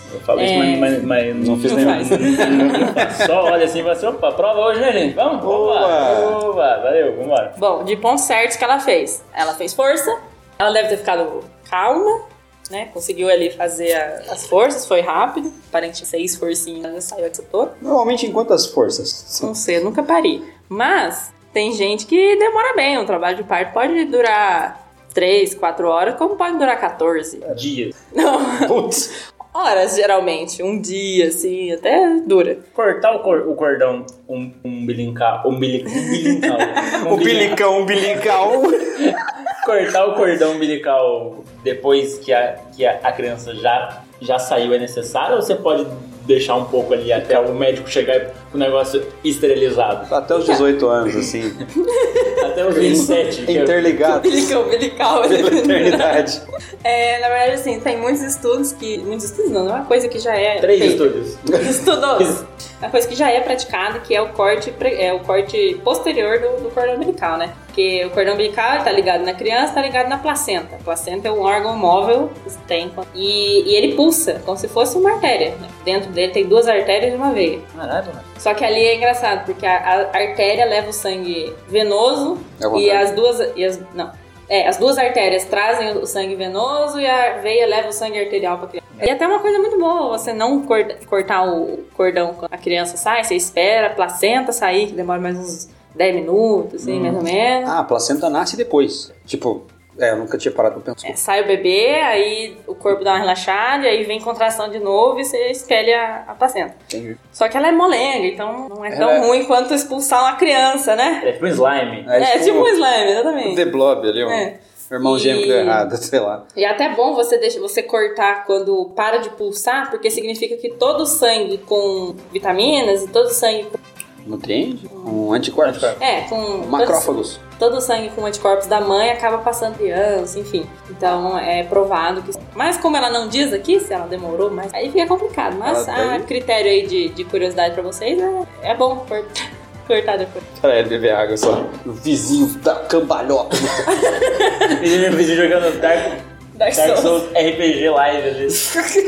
Eu falo isso, É. mas, mas, mas Não fiz Não nenhum. faz. Só olha assim e fala assim, opa, prova hoje, né, gente? Vamos? Boa. Opa, opa, valeu, vambora. Bom, de ponto certo que ela fez. Ela fez força, ela deve ter ficado calma, né? Conseguiu ali fazer a- as forças, foi rápido. Aparentemente seis forcinhas, ela né? saiu aqui toda. Normalmente em quantas forças? Não sei, eu nunca parei. Mas tem gente que demora bem. O trabalho de parto pode durar três, quatro horas, como pode durar 14. dias. Não, Putz. horas geralmente, um dia, assim, até dura. Cortar o, cor- o cordão um, umbilical. umbilic- Umbilical. Um umbilical. Umbilicão, umbilical. Cortar o cordão umbilical depois que a, que a, a criança já, já saiu é necessário ou você pode deixar um pouco ali até o médico chegar com o negócio esterilizado? Até os 18 anos, assim. Até os 27. que é eu- Interligado. Umbilical, umbilical. Pela eternidade. um É, na verdade, assim, tem muitos estudos que. Muitos estudos não, é uma coisa que já é. Três feita. estúdios. Estudos. Uma coisa que já é praticada, que é o corte, pre- é o corte posterior do, do cordão umbilical, né? Porque o cordão umbilical tá ligado na criança, tá ligado na placenta. A placenta é um órgão móvel que se tem, e, e ele pulsa, como se fosse uma artéria. né? Dentro dele tem duas artérias e uma veia. Caralho, mano. Só que ali é engraçado, porque a, a artéria leva o sangue venoso É o e contrário. as duas. E as, não. É, as duas artérias trazem o sangue venoso e a veia leva o sangue arterial pra criança. E é até uma coisa muito boa, você não corda- cortar o cordão quando a criança sai, você espera a placenta sair, que demora mais uns 10 minutos, assim, mais ou menos. Ah, a placenta nasce depois. Tipo, É, eu nunca tinha parado pra pensar. É, sai o bebê, aí o corpo dá uma relaxada, e aí vem contração de novo e você expele a, a placenta. Entendi. Só que ela é molenga, então não é tão Ela é- ruim quanto expulsar uma criança, né? É tipo um slime. É, tipo um slime, exatamente. o The Blob ali, ó. É. Irmão E- gêmeo deu errado, sei lá. E é até bom você deixa, você cortar quando para de pulsar, porque significa que todo o sangue com vitaminas e todo o sangue com, Não entende? Um anticorpo. é, com Um todo, Macrófagos. todo o sangue com anticorpos da mãe acaba passando criança, enfim. Então é provado que mas como ela não diz aqui se ela demorou, mas aí fica complicado, mas Ela daí- a critério aí de, de curiosidade pra vocês é, é bom cor- cortar depois. Cara, ele beber água só. O vizinho da cambalhota. Vizinho vizinho jogando Dark, É Dark Dark Souls. Souls RPG live ali.